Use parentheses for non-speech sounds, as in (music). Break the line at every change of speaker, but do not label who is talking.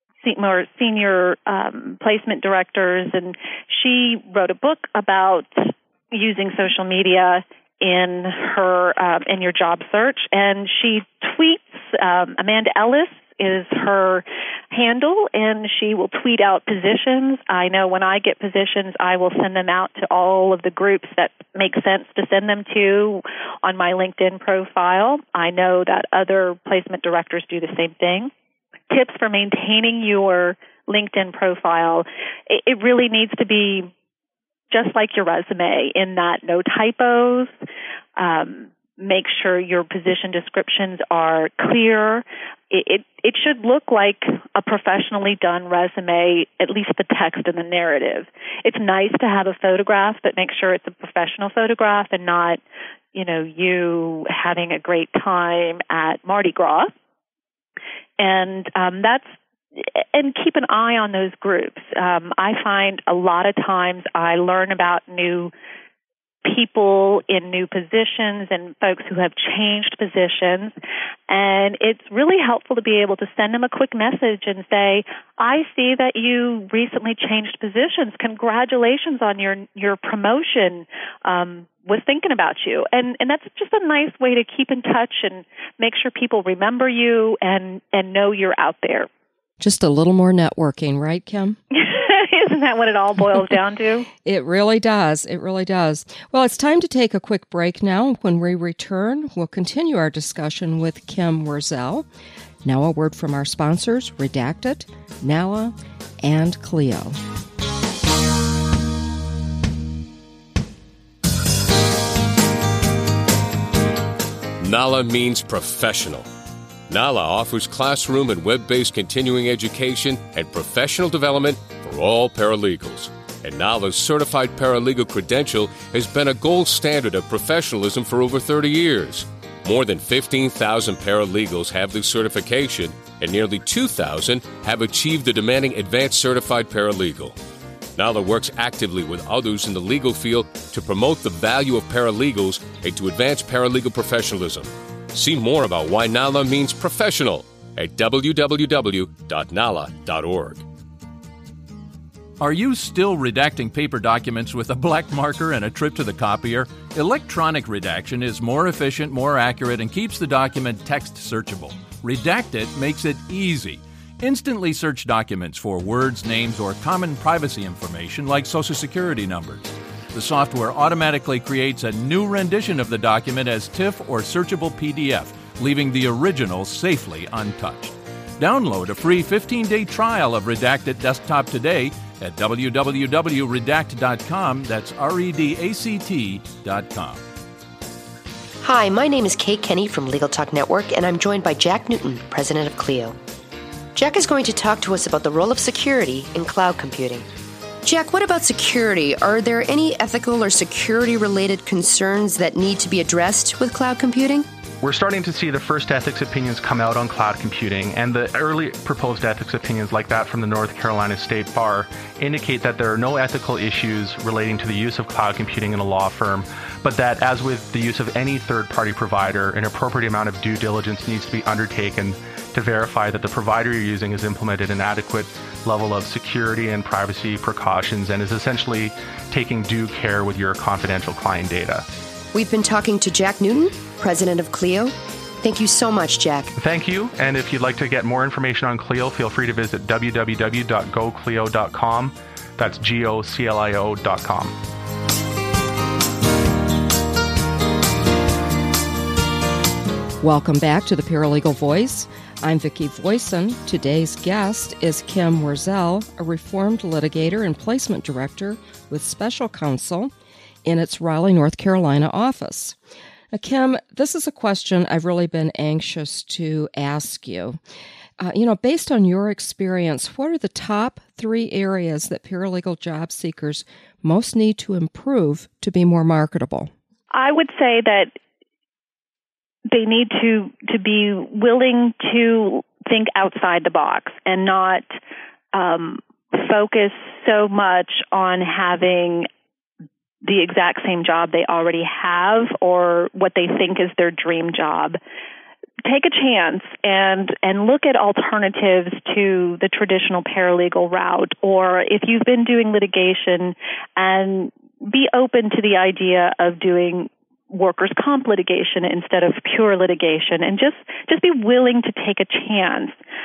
senior um, placement directors, and she wrote a book about using social media in her um, in your job search, and she tweets. Um, Amanda Ellis is her handle and she will tweet out positions. I know when I get positions, I will send them out to all of the groups that make sense to send them to on my LinkedIn profile. I know that other placement directors do the same thing. Tips for maintaining your LinkedIn profile. It, really needs to be just like your resume in that no typos, um, make sure your position descriptions are clear. It, it, it should look like a professionally done resume, at least the text and the narrative. It's nice to have a photograph, but make sure it's a professional photograph and not, you know, you having a great time at Mardi Gras. And um, that's and keep an eye on those groups. Um, I find a lot of times I learn about new people in new positions and folks who have changed positions. And it's really helpful to be able to send them a quick message and say, I see that you recently changed positions. Congratulations on your, your promotion. Um, was thinking about you. And, and that's just a nice way to keep in touch and make sure people remember you and, and know you're out there.
Just a little more networking, right, Kim? (laughs)
Isn't that what it all boils (laughs) down to?
it really does. It really does. Well, it's time to take a quick break now. When we return, we'll continue our discussion with Kim Wierzel. Now, a word from our sponsors Redact It, NALA, and Clio.
NALA means professional. NALA offers classroom and web based continuing education and professional development for all paralegals. And NALA's certified paralegal credential has been a gold standard of professionalism for over 30 years. More than 15,000 paralegals have this certification, and nearly 2,000 have achieved the demanding advanced certified paralegal. NALA works actively with others in the legal field to promote the value of paralegals and to advance paralegal professionalism. See more about why NALA means professional at www.nala.org.
Are you still redacting paper documents with a black marker and a trip to the copier? Electronic redaction is more efficient, more accurate, and keeps the document text searchable. Redact It makes it easy. Instantly search documents for words, names, or common privacy information like Social Security numbers. The software automatically creates a new rendition of the document as TIFF or searchable PDF, leaving the original safely untouched. Download a free 15 day trial of Redact It Desktop today at www.redact.com. That's R E D A C T.com.
Hi, my name is Kate Kenny from Legal Talk Network, and I'm joined by Jack Newton, president of Clio. Jack is going to talk to us about the role of security in cloud computing. Jack, what about security? Are there any ethical or security related concerns that need to be addressed with cloud computing?
We're starting to see the first ethics opinions come out on cloud computing, and the early proposed ethics opinions, like that from the North Carolina State Bar, indicate that there are no ethical issues relating to the use of cloud computing in a law firm, but that, as with the use of any third party provider, an appropriate amount of due diligence needs to be undertaken to verify that the provider you're using has implemented an adequate level of security and privacy precautions and is essentially taking due care with your confidential client data.
We've been talking to Jack Newton, president of Clio. Thank you so much, Jack.
Thank you. And if you'd like to get more information on Clio, feel free to visit www.goclio.com. That's G O C L I O.com.
Welcome back to the Paralegal Voice. I'm Vicki Voisin. Today's guest is Kim Wierzel, a reformed litigator and placement director with special counsel in its Raleigh, North Carolina office. Now, Kim, this is a question I've really been anxious to ask you. Uh, you know, based on your experience, what are the top three areas that paralegal job seekers most need to improve to be more marketable?
I would say that they need to to be willing to think outside the box and not um, focus so much on having the exact same job they already have or what they think is their dream job. Take a chance and and look at alternatives to the traditional paralegal route or if you've been doing litigation and be open to the idea of doing workers comp litigation instead of pure litigation and just just be willing to take a chance